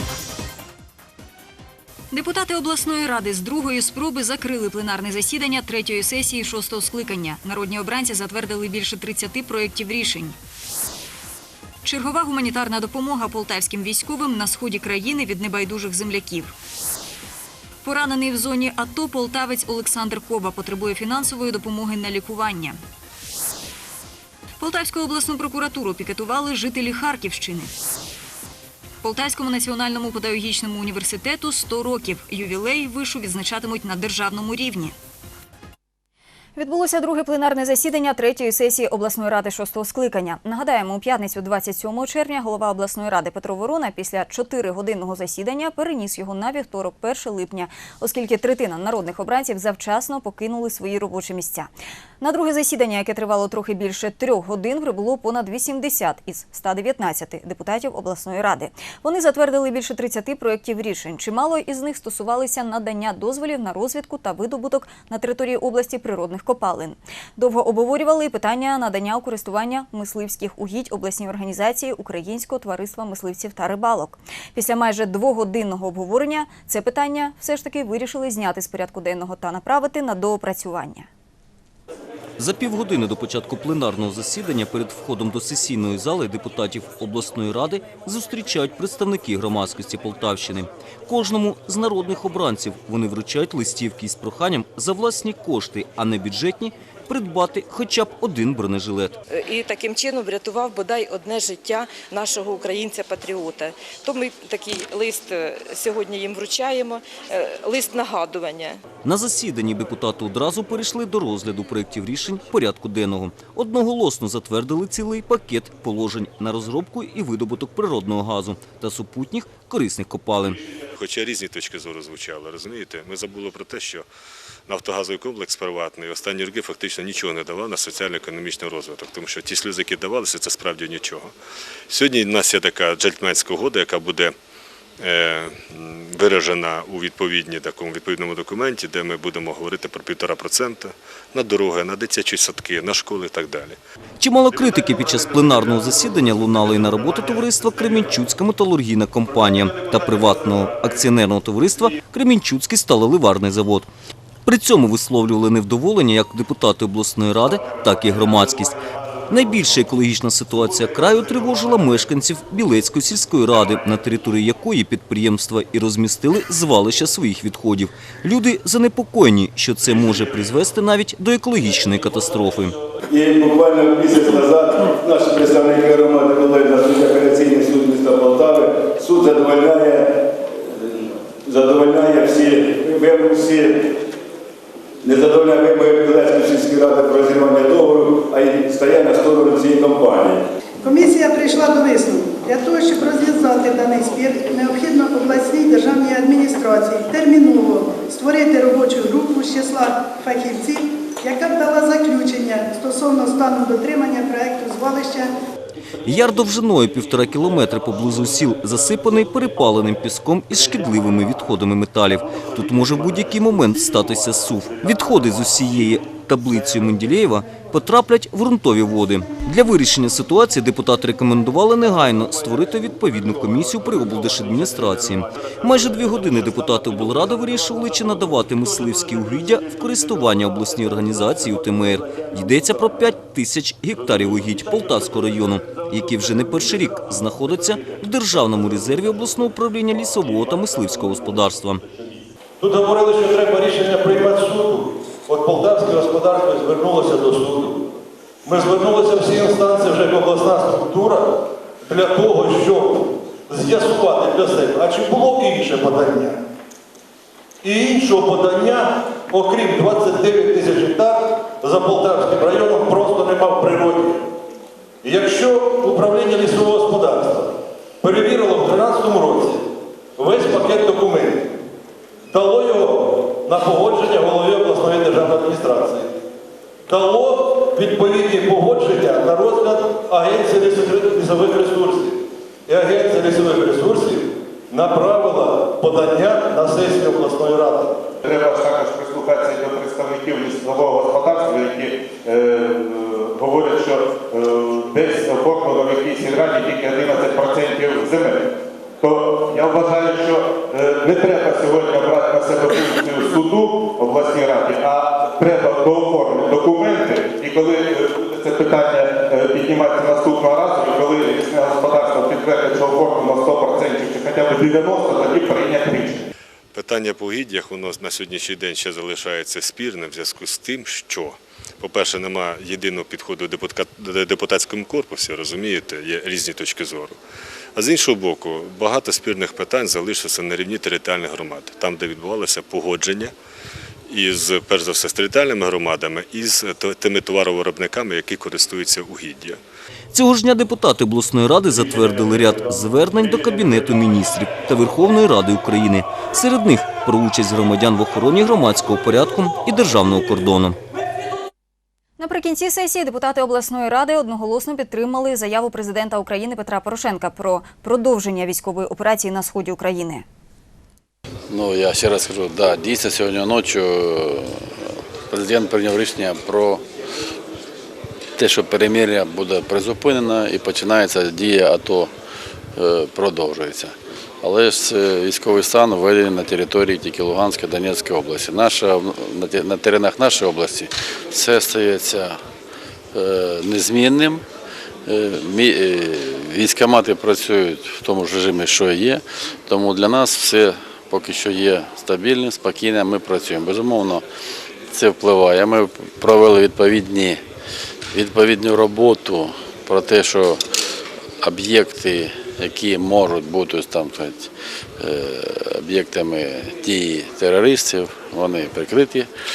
Депутати обласної ради з другої спроби закрили пленарне засідання третьої сесії шостого скликання. Народні обранці затвердили більше 30 проєктів рішень. Чергова гуманітарна допомога полтавським військовим на сході країни від небайдужих земляків. Поранений в зоні АТО полтавець Олександр Коба потребує фінансової допомоги на лікування. Полтавську обласну прокуратуру пікетували жителі Харківщини. Полтавському національному педагогічному університету 100 років. Ювілей вишу відзначатимуть на державному рівні. Відбулося друге пленарне засідання третьої сесії обласної ради шостого скликання. Нагадаємо, у п'ятницю 27 червня голова обласної ради Петро Ворона після 4-годинного засідання переніс його на вівторок, 1 липня, оскільки третина народних обранців завчасно покинули свої робочі місця. На друге засідання, яке тривало трохи більше трьох годин, прибуло понад 80 із 119 депутатів обласної ради. Вони затвердили більше 30 проєктів рішень. Чимало із них стосувалися надання дозволів на розвідку та видобуток на території області природних копалин. Довго обговорювали питання надання у користування мисливських угідь обласній організації Українського товариства мисливців та рибалок. Після майже двогодинного обговорення це питання все ж таки вирішили зняти з порядку денного та направити на доопрацювання. За півгодини до початку пленарного засідання перед входом до сесійної зали депутатів обласної ради зустрічають представники громадськості Полтавщини. Кожному з народних обранців вони вручають листівки із проханням за власні кошти, а не бюджетні, придбати хоча б один бронежилет. і таким чином врятував бодай одне життя нашого українця-патріота. То ми такий лист е, сьогодні їм вручаємо, е, лист нагадування. На засіданні депутати одразу перейшли до розгляду проєктів рішень порядку денного. Одноголосно затвердили цілий пакет положень на розробку і видобуток природного газу та супутніх корисних копалин. Хоча різні точки зору звучали, розумієте, ми забули про те, що нафтогазовий комплекс приватний останні роки фактично нічого не давав на соціально-економічний розвиток, тому що ті сльози, які давалися, це справді нічого. Сьогодні в нас є така джентльменська угода, яка буде е, виражена у відповідні, такому відповідному документі, де ми будемо говорити про півтора процента на дороги, на дитячі садки, на школи і так далі. Чимало критики під час пленарного засідання лунали і на роботу товариства Кремінчуцька металургійна компанія та приватного акціонерного товариства Кремінчуцький сталеливарний завод. При цьому висловлювали невдоволення як депутати обласної ради, так і громадськість. Найбільша екологічна ситуація краю тривожила мешканців Білецької сільської ради, на території якої підприємства і розмістили звалища своїх відходів. Люди занепокоєні, що це може призвести навіть до екологічної катастрофи. І буквально місяць назад наші представники громади були на апеляційний суд міста Полтави. Суд задовольняє, задовольняє всі всі не задовольняє вимоги Білецької сільської ради про розірвання договору, а й на сторону цієї компанії. Комісія прийшла до висновку. Для того, щоб розв'язати даний спір, необхідно обласній державній адміністрації терміново створити робочу групу з числа фахівців, яка б дала заключення стосовно стану дотримання проекту звалища Яр довжиною півтора кілометри поблизу сіл засипаний перепаленим піском із шкідливими відходами металів. Тут може в будь-який момент статися сув. Відходи з усієї таблицею Менделєєва потраплять в ґрунтові води. Для вирішення ситуації депутати рекомендували негайно створити відповідну комісію при облдержадміністрації. Майже дві години депутати облради вирішували, чи надавати мисливські угіддя в користування обласній організації УТМР. Йдеться про 5 тисяч гектарів угідь Полтавського району, які вже не перший рік знаходяться в державному резерві обласного управління лісового та мисливського господарства. Тут говорили, що треба рішення приймати суду. От полтавське господарство звернулося до суду. Ми звернулися всі інстанції, вже як обласна структура, для того, щоб з'ясувати для себе, а чи було інше подання. І іншого подання, окрім 29 тисяч гектар, за Полтавським районом просто нема в природі. Якщо управління лісового господарства перевірило в 2013 році весь пакет документів, дало його на погодження голові обласної державної адміністрації, дало відповідні погодження на розгляд Агенції лісових- ресурсів. І Агенція лісових ресурсів направила подання на сесію обласної ради. Треба також прислухатися до представників лісового господарства, які е, е, говорять, що е, десь оформлено в якійсь сільраді тільки 11% земель. То я вважаю, що е, не треба сьогодні брати на себе функцію суду обласній раді, а треба дооформити документи. І коли е, це питання е, підніматися наступного разу, і коли лісне господарство підтвердить, що оформлено 100% чи хоча б 90%, тоді прийняти рішення. Питання по угіддях воно на сьогоднішній день ще залишається спірним в зв'язку з тим, що, по-перше, немає єдиного підходу в депутатському корпусі, розумієте, є різні точки зору. А з іншого боку, багато спірних питань залишилося на рівні територіальних громад, там, де відбувалося погодження із, перш за все, з територіальними громадами і з тими товаровиробниками, які користуються угіддя. Цього ж дня депутати обласної ради затвердили ряд звернень до Кабінету міністрів та Верховної Ради України. Серед них про участь громадян в охороні громадського порядку і державного кордону. Наприкінці сесії депутати обласної ради одноголосно підтримали заяву президента України Петра Порошенка про продовження військової операції на сході України. Ну, я ще раз скажу, да, дійсно сьогодні ночі е, президент прийняв рішення про те, що перемир'я буде призупинено і починається дія АТО е, продовжується. Але ж е, військовий стан введений на території тільки Луганської Донецької області. Наша, на теренах нашої області все стається е, незмінним. Е, Військомати працюють в тому ж режимі, що є. Тому для нас все поки що є стабільним, спокійним. Ми працюємо. Безумовно, це впливає. Ми провели відповідні, відповідну роботу про те, що об'єкти, які можуть бути там, е, об'єктами дії терористів, вони прикриті